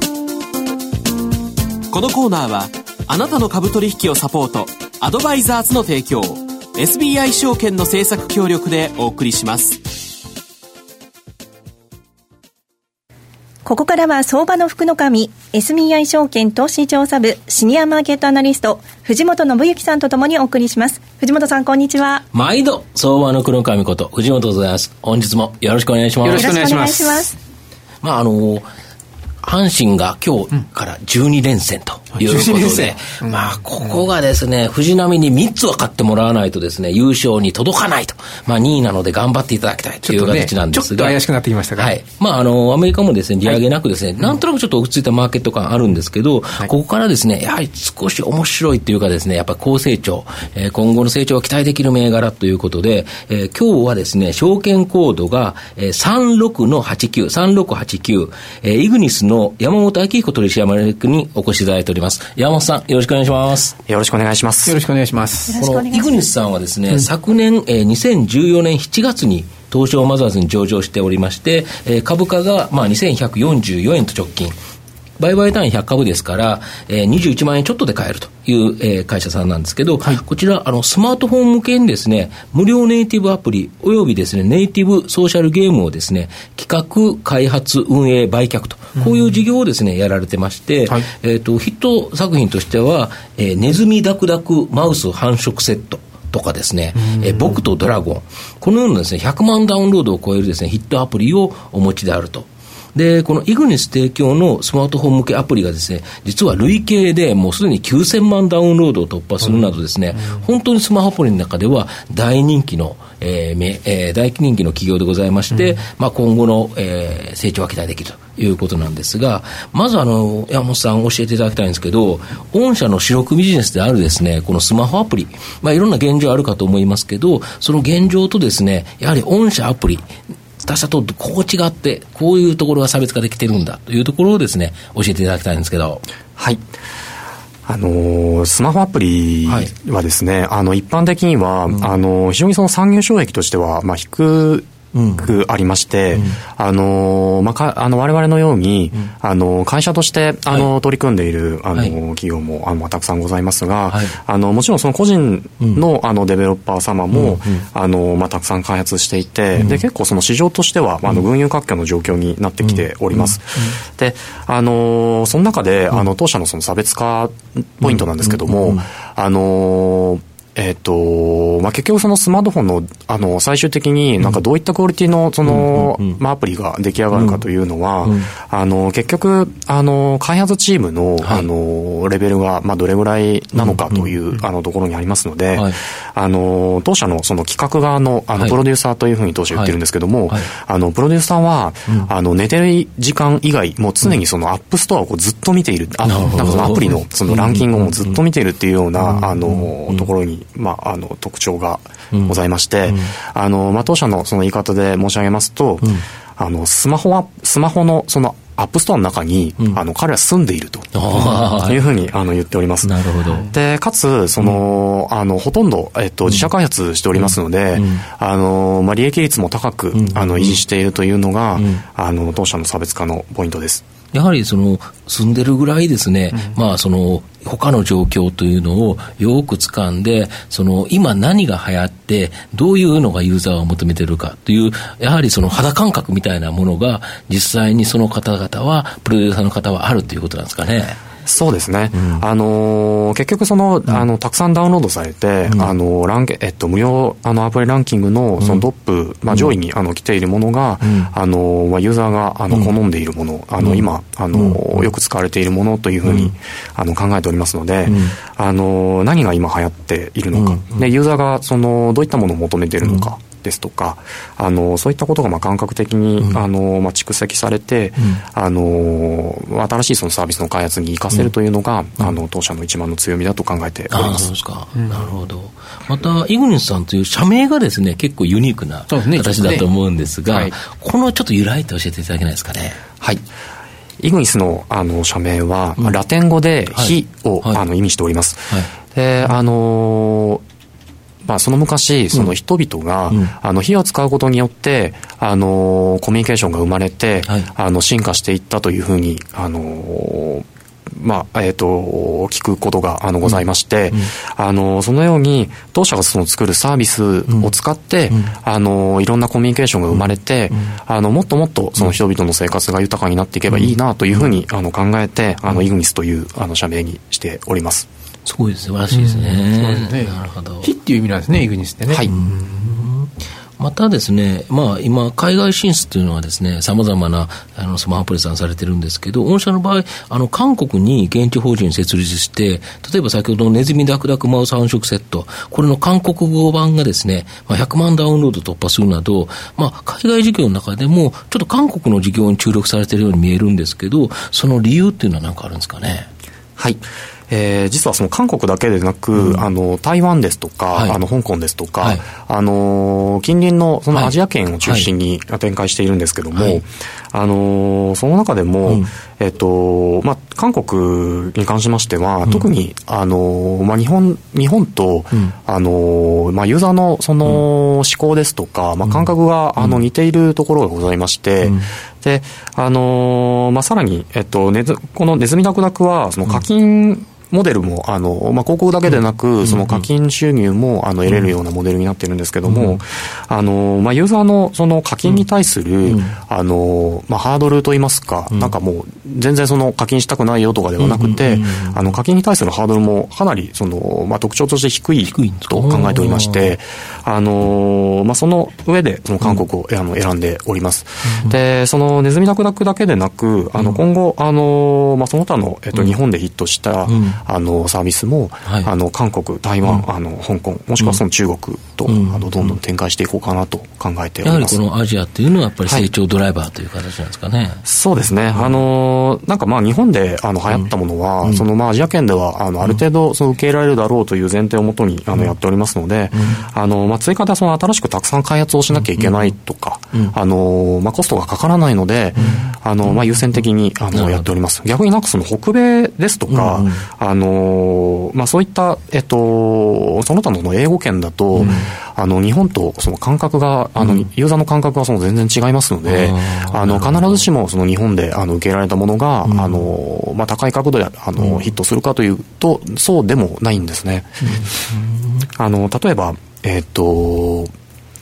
このコーナーはあなたの株取引をサポートアドバイザーズの提供 SBI 証券の政策協力でお送りします。ここからは相場の福の神、SBI 証券投資調査部シニアマーケットアナリスト、藤本信之さんとともにお送りします。藤本さん、こんにちは。毎度、相場の福の神こと、藤本でございます。本日もよろしくお願いします。よろしくお願いします。まあ、あのー阪神が今日から12連戦ということで、うん、まあ、ここがですね、藤波に3つは勝ってもらわないとですね、優勝に届かないと。まあ、2位なので頑張っていただきたいという形なんですが。ちょっと、ね、怪しくなってきましたはい。まあ、あの、アメリカもですね、利上げなくですね、はい、なんとなくちょっと落ち着いたマーケット感あるんですけど、はい、ここからですね、やはり少し面白いというかですね、やっぱり高成長、えー、今後の成長が期待できる銘柄ということで、えー、今日はですね、証券コードが、えー、36の89、3689、えー、イグニスの山本明彦取締役にお越しいただいております。山本さん、よろしくお願いします。よろしくお願いします。よろしくお願いします。このイグニスさんはですね、うん、昨年、えー、2014年7月に東証マザーズに上場しておりまして、えー、株価が、まあ、2144円と直近。売買単位100株ですから、えー、21万円ちょっとで買えるという、えー、会社さんなんですけど、はい、こちら、あの、スマートフォン向けにですね、無料ネイティブアプリ、およびですね、ネイティブソーシャルゲームをですね、企画、開発、運営、売却と、こういう事業をですね、やられてまして、はい、えっ、と、ヒット作品としては、えー、ネズミダクダクマウス繁殖セット。とかですね、え僕とドラゴン、このようなですね、100万ダウンロードを超えるですね、ヒットアプリをお持ちであると。で、このイグニス提供のスマートフォン向けアプリがですね、実は累計でもうすでに9000万ダウンロードを突破するなどですね、うん、本当にスマホアプリの中では大人気の、えーえー、大人気の企業でございまして、うん、まあ今後の、えー、成長が期待できるということなんですが、まずあの、山本さん教えていただきたいんですけど、御社の主力ビジネスであるですね、このスマホアプリ、まあいろんな現状あるかと思いますけど、その現状とですね、やはり御社アプリ、他社とこう違って、こういうところが差別化できてるんだというところをですね、教えていただきたいんですけど。はい。あのスマホアプリはですね、はい、あの、一般的には、うん、あの、非常にその産業障壁としては、まあ、低くありまして、うん、あの、まあ、か、あの、我々のように、うん、あの、会社として、あの、はい、取り組んでいる、あの、はい、企業も、あの、たくさんございますが、はい、あの、もちろんその個人の、あの、デベロッパー様も、あの、まあ、たくさん開発していて、で、結構その市場としては、あの、群雄割拠の状況になってきております。で、あの、その中で、あの、当社のその差別化ポイントなんですけども、あの、えっ、ー、と、まあ、結局そのスマートフォンの、あの、最終的になんかどういったクオリティの、その、まあ、アプリが出来上がるかというのは、あの、結局、あの、開発チームの、あの、レベルが、まあ、どれぐらいなのかという、あの、ところにありますので、あの、当社のその企画側の、あの、プロデューサーというふうに当社言ってるんですけども、あの、プロデューサーは、あの、寝てる時間以外、もう常にそのアップストアをこうずっと見ている、あの、なんかそのアプリのそのランキングをもずっと見ているっていうような、あの、ところにまあ、あの特徴がございまして、うん、あのまあ、当社のその言い方で申し上げますと、うん、あのスマホはスマホのそのアップストアの中に、うん、あの彼は住んでいると。いうふうにあの言っております。なるほど。で、かつ、その、うん、あの、ほとんど、えっと、自社開発しておりますので、うん、あの、まあ、利益率も高く、あの、維持しているというのが、あの、当社の差別化のポイントです。やはりその住んでるぐらいですね、うん、まあその他の状況というのをよく掴んで、その今何が流行って、どういうのがユーザーを求めてるかという、やはりその肌感覚みたいなものが実際にその方々は、プロデューサーの方はあるということなんですかね。そうですね。うん、あのー、結局その、あの、たくさんダウンロードされて、うん、あの、ランケ、えっと、無料、あの、アプリランキングの、そのトップ、まあ、上位に、あの、来ているものが、あの、まあ、ユーザーが、あの、好んでいるもの、あの、今、あの、よく使われているものというふうに、あの、考えておりますので、あの、何が今流行っているのか、で、ユーザーが、その、どういったものを求めているのか、ですとか、あのそういったことがまあ感覚的に、うん、あのまあ、蓄積されて、うん、あの新しいそのサービスの開発に生かせるというのが、うん、あの当社の一番の強みだと考えております。そうですか、なるほど。また、イグニスさんという社名がですね、結構ユニークな形だと思うんですが、ねはい、このちょっと由来って教えていただけないですかね。はい。イグニスのあの社名は、うん、ラテン語で火を、はい、あの意味しております。はい、で、あのまあ、その昔、その人々が、うん、あの火を使うことによって、あのコミュニケーションが生まれて、はい、あの進化していったというふうに、あのまあ、えっ、ー、と、聞くことが、あの、ございまして、うん。うん、あの、そのように、当社がその作るサービスを使って、うん、あの、いろんなコミュニケーションが生まれて、あの、もっともっと、その人々の生活が豊かになっていけばいいな、というふうに、あの、考えて、あの、イグニスという、あの、社名にしております。すごい素晴らしいですね。ねなるほど。火っていう意味なんですね、イグニスってね。はい。またですね、まあ今、海外進出というのはですね、様々なあのスマホアプリさんされてるんですけど、御社の場合、あの韓国に現地法人設立して、例えば先ほどのネズミダクダクマウス繁殖セット、これの韓国語版がですね、まあ、100万ダウンロード突破するなど、まあ海外事業の中でも、ちょっと韓国の事業に注力されているように見えるんですけど、その理由っていうのは何かあるんですかね？はい。えー、実はその韓国だけでなく、うん、あの台湾ですとか、はい、あの香港ですとか、はい、あの近隣のそのアジア圏を中心に展開しているんですけども、はい、あのその中でも、うん、えっとまあ、韓国に関しましては、うん、特にあの、まあ、日本日本と、あのまあ、ユーザーのその思考ですとか、まあ、感覚が、あの似ているところがございまして、であのまあ、さらに、えっと、ねずこのネズミダクダクはその課金、モデルも、あの、まあ、広告だけでなく、その課金収入も、あの、得れるようなモデルになってるんですけども、あの、まあ、ユーザーの、その課金に対する、あの、まあ、ハードルといいますか、なんかもう、全然その課金したくないよとかではなくて、あの、課金に対するハードルもかなり、その、まあ、特徴として低いと。考えておりまして、あの、まあ、その上で、その韓国を、あの、選んでおります。で、その、ネズミダクダクだけでなく、あの、今後、あの、まあ、その他の、えっと、日本でヒットした、あのサービスも、はい、あの韓国、台湾、うん、あの香港、もしくはその中国と、うん、あのどんどん展開していこうかなと考えております。やはりこのアジアっていうのは、やっぱり成長ドライバーという形なんですかね。はい、そうですね、あのなんかまあ日本であの流行ったものは、そのまあアジア圏ではあのある程度その受け入れられるだろうという前提をもとにあのやっておりますので、あのまあ追加でその新しくたくさん開発をしなきゃいけないとか、あのまあコストがかからないので、あのまあ優先的にあのやっております。逆になんかその北米ですとか、あのまあそういった、えっと、その他の英語圏だと、あの日本とその感覚があの、ユーザーの感覚がその全然違いますので、あの必ずしもその日本であの受け入れられたものが、あのまあ、高い角度であの、ヒットするかというとそうでもないんですね。あの例えばえっと